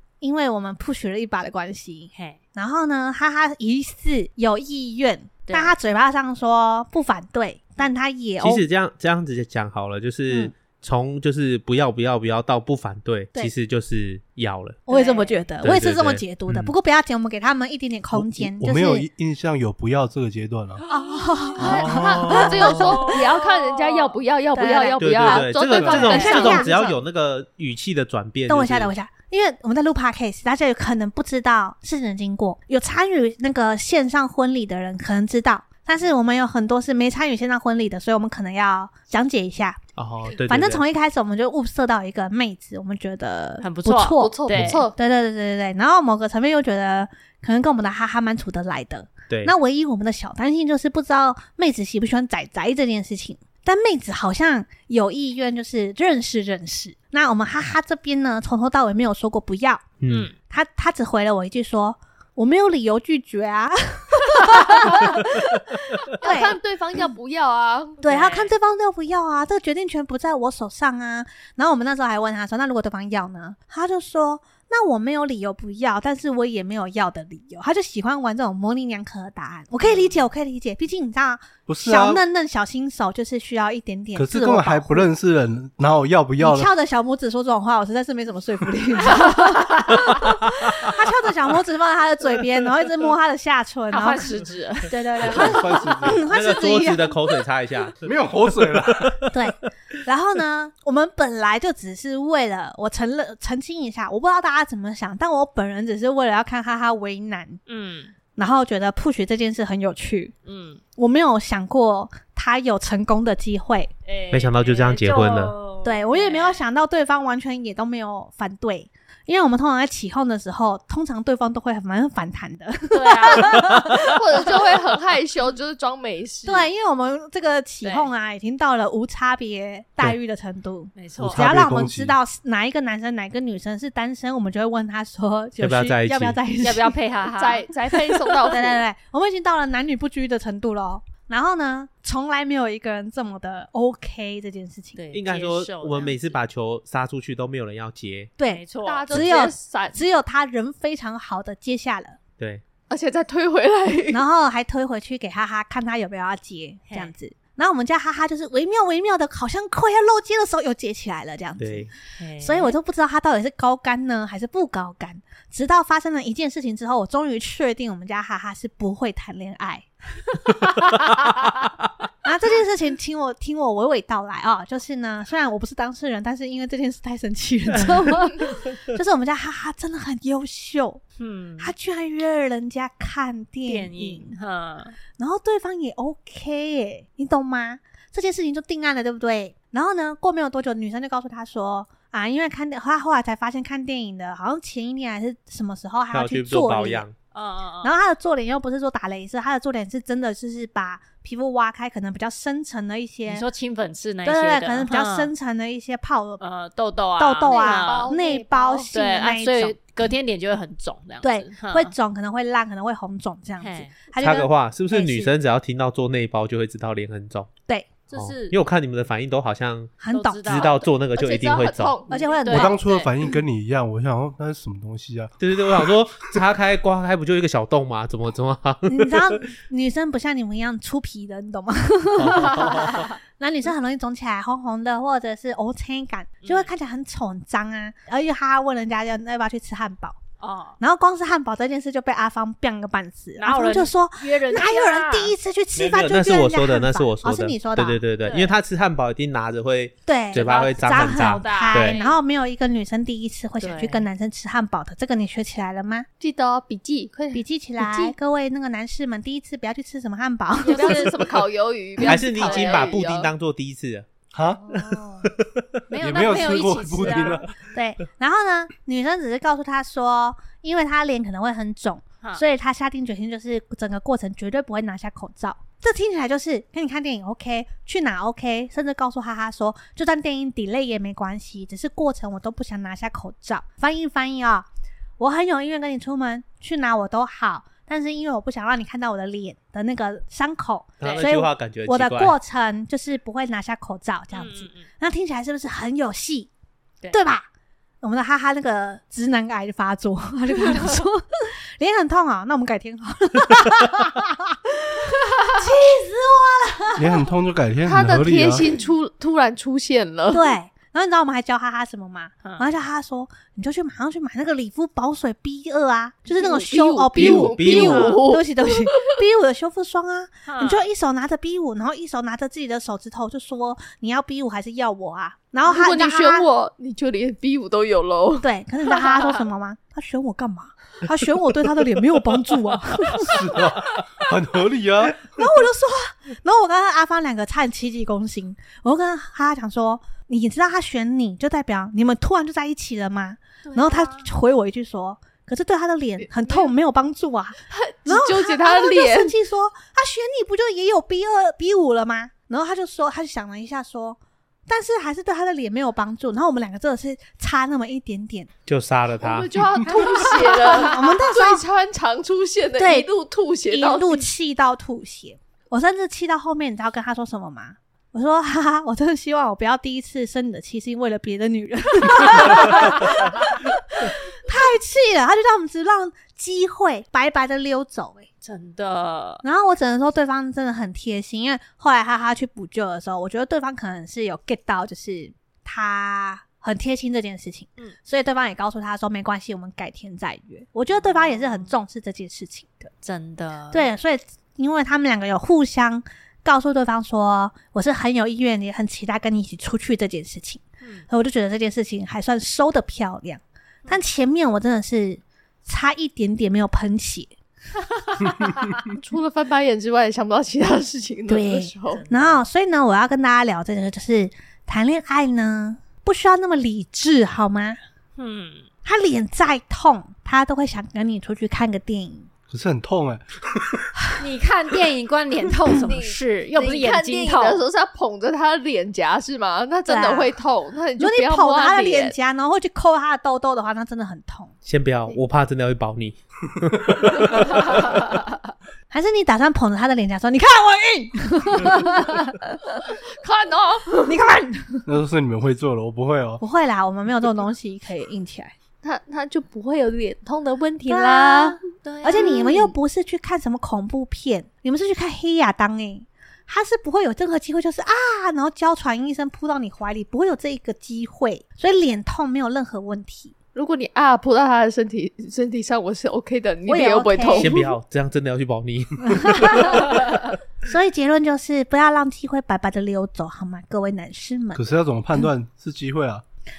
因为我们 push 了一把的关系，嘿，然后呢，哈哈疑似有意愿，对但他嘴巴上说不反对，但他也其实这样这样子讲好了，就是哦嗯从就是不要不要不要到不反对，对其实就是要了。我也这么觉得，对我也是这么对对解读的。嗯不过不要紧，我们给他们一点点空间，我就没有是哦印印象有不要这个阶段啊。他他哦他 只有说你要看人家要不要，要不要，啊对要不对要，哦对对，走这个方这的种等一下这向种等一下只要有那个语气的转变，等我一下，就是等我一下，因为我们在录 podcast，大家有可能不知道事情的经过。有参与那个线上婚礼的人可能知道，但是我们有很多是没参与线上婚礼的，所以我们可能要讲解一下。嗯哦，对，对反正对从一开始我们就物色到一个妹子，我们觉得很不错，不错错对不错，对对对对对对。然后某个层面又觉得可能跟我们的哈哈蛮处得来的。对那唯一我们的小担心就是不知道妹子喜不喜欢仔仔这件事情。但妹子好像有意愿，就是认识认识。那我们哈哈这边呢，从头到尾没有说过不要，嗯，她她只回了我一句说：“我没有理由拒绝啊。要看对方要不要啊。”对，对她看对方要不要啊，这个决定权不在我手上啊。然后我们那时候还问她说：“那如果对方要呢？”她就说：“那我没有理由不要，但是我也没有要的理由。”她就喜欢玩这种模棱两可的答案。我可以理解，我可以理解，毕竟你知道，嗯不是啊小，嫩嫩小新手就是需要一点 点可是自根我本保还护不。认识人，哪有要不要你的？翘着小拇指说这种话，我实在是没什么说服力。你知道吗 他翘着小拇指放在他的嘴边，然后一直摸他的下唇，他然后换食指了，对对 对， 算是他那个是这桌样 子的口水擦一下，没有口水了。对。然后呢，我们本来就只是为了我承认澄清一下，我不知道大家怎么想，但我本人只是为了要看哈哈为难，嗯然后觉得 push 这件事很有趣，嗯，我没有想过他有成功的机会，哎没想到就这样结婚了就对我也没有想到对方完全也都没有反对。因为我们通常在起哄的时候，通常对方都会蛮反弹的，对啊，或者就会很害羞，就是装没事。对，因为我们这个起哄啊，已经到了无差别待遇的程度。没我错差只别要让我们攻击知道是哪一个男生、哪个女生是单身，我们就会问他说：“要不要有需在一起要不要在一起？要 不要？配哈哈？宅宅配送到府对对对，我们已经到了男女不拘的程度喽。然后呢，从来没有一个人这么的 OK 这件事情。对，应该说我们每次把球杀出去都没有人要接，对，没 错，大家都只有直接闪，只有他人非常好的接下 了，对，而且再推回来。 然后还推回去给哈哈，看他有没有要接这嘿样子。然后我们家哈哈就是惟妙惟妙的，好像快要漏接的时候又接起来了这样子。对，嘿所以我就不知道他到底是高干呢，还是不高干。直到发生了一件事情之后，我终于确定我们家哈哈是不会谈恋爱。 啊，这件事情听我听我娓娓道来啊、就是呢，虽然我不是当事人，但是因为这件事太生气了，你知道吗？ 就是我们家哈哈真的很优秀，嗯，他居然约了人家看电影，电影哈，然后对方也 OK 耶，你懂吗？这件事情就定案了，对不对？然后呢，过没有多久，女生就告诉他说啊，因为看电，他后来才发现看电影的，好像前一年还是什么时候，还他要要去做做保脸。养，嗯嗯然后他的做脸又不是说打镭射，他的做脸是真的就是把皮肤挖开，可能比较深层的一些，嗯，你说清粉刺那对一些对的，对，可能比较嗯深层的一些泡呃痘痘啊痘痘那啊个、内内包包性对的那啊，一所种以，隔天脸就会很肿这样子，对，哼会肿，可能会烂，可能会红肿这样子嘿。他就插个跟话，是不哎是是女生只要听到做内包就会知道脸很肿？对，就哦是因为我看你们的反应都好像很都懂知，知道做那个而就且一知定道会很肿。痛，而且会很 对我当初的对反应跟你一样，我想哦那是什么东西啊？对对对，我想 说擦开刮开不就一个小洞吗？怎么怎么？ 你知道女生不像你们一样粗皮的，你懂吗？ 那女生很容易肿起来，红红的，或者是 O 青感，就会看起来很丑、很脏啊。而且哈哈问人家要要不要去吃汉堡，哦，然后光是汉堡这件事就被阿芳变个半死，哪阿有芳人就说。约人哪有人第一一次去吃没饭有就那是约我人家说的，汉那是堡我说哦，是的，你说的啊，对对对对，对因为他吃汉堡一定拿着会对，嘴巴会张张很很大，开，对然后没有一个女生第一次会想去对跟男生吃汉堡的，这个你学起来了吗？记得哦笔记，快笔点，记起来，记各位那个男士们，第一次不要去吃什么汉堡， 也不要吃什么烤鱿鱼，不要还吃是你已烤经鱿把鱼布丁哦当做第一次了？啊， 哦没也有没有那吃一过起布吃丁啊啊，对，然后呢，女生只是告诉他说，因为他脸可能会很肿，哈所以他下定决心，就是整个过程绝对不会拿下口罩。这听起来就是跟你看电影 OK，去哪 OK，甚至告诉哈哈说，就算电影 delay 也没关系，只是过程我都不想拿下口罩。翻译翻译啊、我很有意愿跟你出门，去哪我都好，但是因为我不想让你看到我的脸的那个伤口，他那所以句话感觉很我的奇怪过程就是不会拿下口罩这样子。嗯嗯嗯那听起来是不是很有戏？对吧？我们的哈哈那个直男癌就发作，他就跟我讲说 脸很痛啊，那我们改天好了。脸很痛就改天，他很合的理贴啊。心出突然出现了，对，然后你知道我们还教哈哈什么吗？嗯然后叫哈哈说，你就去马上去买那个理肤保水 B 二啊，就是那种 B5 修哦 B 五 B5 啊对不起对不起 B 五的修复霜啊，你你就就一手拿着 B 五，然后一手拿着自己的手指头，就说你要 B 五还是要我啊？然后如他果你选，我，你就连 B 五都有喽。对，可是你知道哈哈说什么吗？他选我干嘛？他选我对他的脸没有帮助啊！是啊， 很合理啊。然后我就说，然后我跟阿芳两个差点七级攻心，我就跟哈哈讲说，你知道他选你就代表你们突然就在一起了吗？啊然后他回我一句说，可是对他的脸很痛，没有帮助 啊。只然后纠结然后他的就脸生，气说，他选你不就也有 B 二 B 五了吗？然后他就说，他就想了一下说。但是还是对他的脸没有帮助，然后我们两个真的是差那么一点点，就杀了我他们。就要吐血了。 我们那时候最常常出现的，对一路吐血一到路气到吐血。我甚至气到后面，你知道跟他说什么吗？我说哈哈，我真的希望我不要第一次生你的气是因为了别的女人，太气了，他就让我们只让机会白白的溜走、欸，真的然后我只能说对方真的很贴心，因为后来哈哈去补救的时候，我觉得对方可能是有 get 到，就是他很贴心这件事情，嗯嗯，所以对方也告诉他说没关系，我们改天再约。我觉得对方也是很重视这件事情的。真嗯的，对，所以因为他们两个有互相告诉对方说我是很有意愿，也很期待跟你一起出去这件事情，嗯所以我就觉得这件事情还算收的漂亮。嗯但前面我真的是差一点点没有喷血，除了翻白眼之外，也想不到其他事情的对那时候，然后所以呢，我要跟大家聊这个，就是谈恋爱呢不需要那么理智，好吗？ 嗯，他脸再痛，他都会想跟你出去看个电影。可是很痛哎，你看电影关脸痛什么事？又不是你眼看电睛影痛的，时候是要捧着他的脸颊是吗？那真对啊的会痛，那你啊如就果不你要捧摸着他的脸脸。颊，然后会去抠他的痘痘的话，那真的很痛。先不要，我怕真的要去保你。还是你打算捧着他的脸颊说：“你看我硬， 看哦，你看。那都是你们会做的，我不会”哦。不会啦，我们没有这种东西可以硬起来。 他他就不会有脸痛的问题对啦。啊，而且你们又不是去看什么恐怖片，你们是去看黑亚当诶、欸他是不会有任何机会，就是啊，然后娇喘一声扑到你怀里，不会有这一个机会，所以脸痛没有任何问题。如果你啊扑到他的身体身体上，我是 OK 的，你我也脸又不会 OK 痛。先不要，这样真的要去保 你。所以结论就是不要让机会白白的溜走，好吗，各位男士们可？是要怎么判断是机会啊？